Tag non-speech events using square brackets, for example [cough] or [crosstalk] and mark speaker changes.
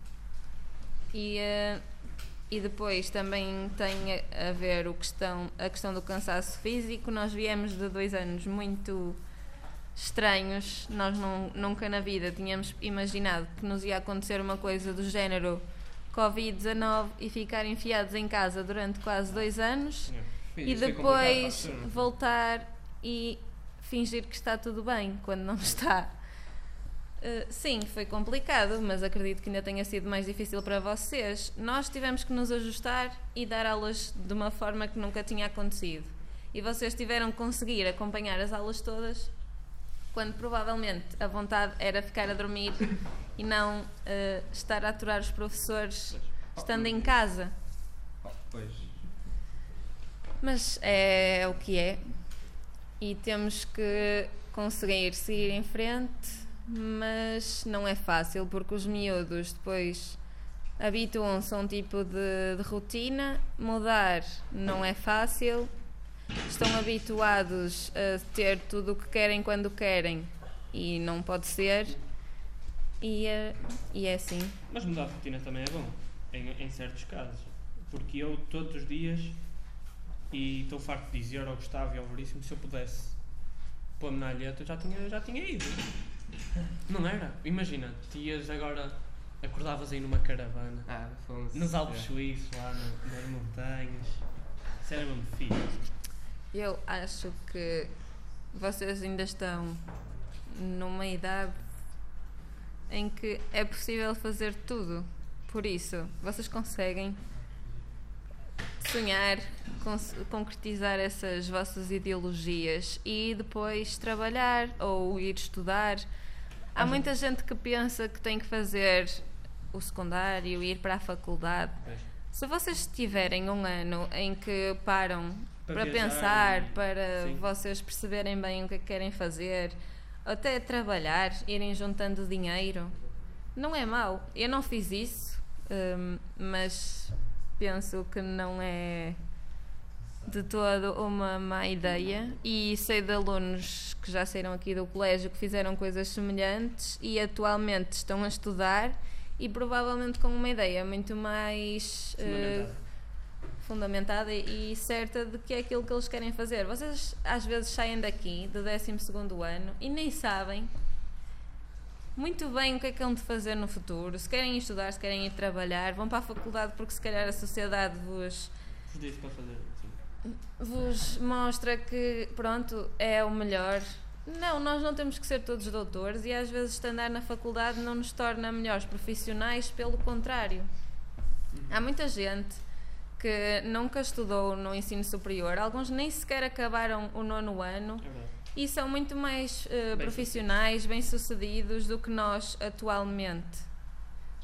Speaker 1: E, eh, e depois também tem a ver o questão, a questão do cansaço físico. Nós viemos de dois anos muito estranhos. Nós não, nunca na vida tínhamos imaginado que nos ia acontecer uma coisa do género Covid-19 e ficar enfiados em casa durante quase dois anos e
Speaker 2: para a
Speaker 1: depois voltar e fingir que está tudo bem quando não [laughs] está. Uh, sim, foi complicado, mas acredito que ainda tenha sido mais difícil para vocês. Nós tivemos que nos ajustar e dar aulas de uma forma que nunca tinha acontecido. E vocês tiveram que conseguir acompanhar as aulas todas quando provavelmente a vontade era ficar a dormir e não uh, estar a aturar os professores estando em casa.
Speaker 2: Pois.
Speaker 1: Mas é o que é. E temos que conseguir seguir em frente, mas não é fácil porque os miúdos depois habituam-se a um tipo de, de rotina. Mudar não é fácil. Estão habituados a ter tudo o que querem quando querem e não pode ser. E, é- e é assim.
Speaker 3: Mas mudar de rotina também é bom, em, em certos casos. Porque eu, todos os dias, e estou farto de dizer ao Gustavo e ao Veríssimo, se eu pudesse pôr-me na alheta, eu já tinha, já tinha ido. Não era? Imagina, tias agora, acordavas aí numa caravana,
Speaker 2: Ah, fomos.
Speaker 3: nos Alpes
Speaker 2: é.
Speaker 3: Suíços, lá na- nas montanhas. Isso era mesmo fixe.
Speaker 1: Eu acho que vocês ainda estão numa idade em que é possível fazer tudo. Por isso, vocês conseguem sonhar, concretizar essas vossas ideologias e depois trabalhar ou ir estudar. Há muita gente que pensa que tem que fazer o secundário, ir para a faculdade. Se vocês tiverem um ano em que param
Speaker 3: Para
Speaker 1: para, pensar, para
Speaker 3: sim.
Speaker 1: vocês perceberem bem o que é que querem fazer, até trabalhar, irem juntando dinheiro, não é mau. Eu não fiz isso, hum, mas penso que não é de todo uma má ideia e sei de alunos que já saíram aqui do colégio que fizeram coisas semelhantes e atualmente estão a estudar e provavelmente com uma ideia muito mais eh,
Speaker 3: Fundamentada.
Speaker 1: fundamentada e certa de que é aquilo que eles querem fazer. Vocês às vezes saem daqui do 12 ano e nem sabem muito bem o que é que hão de fazer no futuro. Se querem estudar, se querem ir trabalhar, vão para a faculdade porque se calhar a sociedade vos
Speaker 3: Vos disse para fazer.
Speaker 1: Vos mostra que pronto é o melhor. Não, nós não temos que ser todos doutores e às vezes andar na faculdade não nos torna melhores profissionais, pelo contrário. Há muita gente que nunca estudou no ensino superior, alguns nem sequer acabaram o nono ano
Speaker 3: É
Speaker 1: e são muito mais eh,
Speaker 3: Bem
Speaker 1: profissionais, bem-sucedidos do que nós atualmente.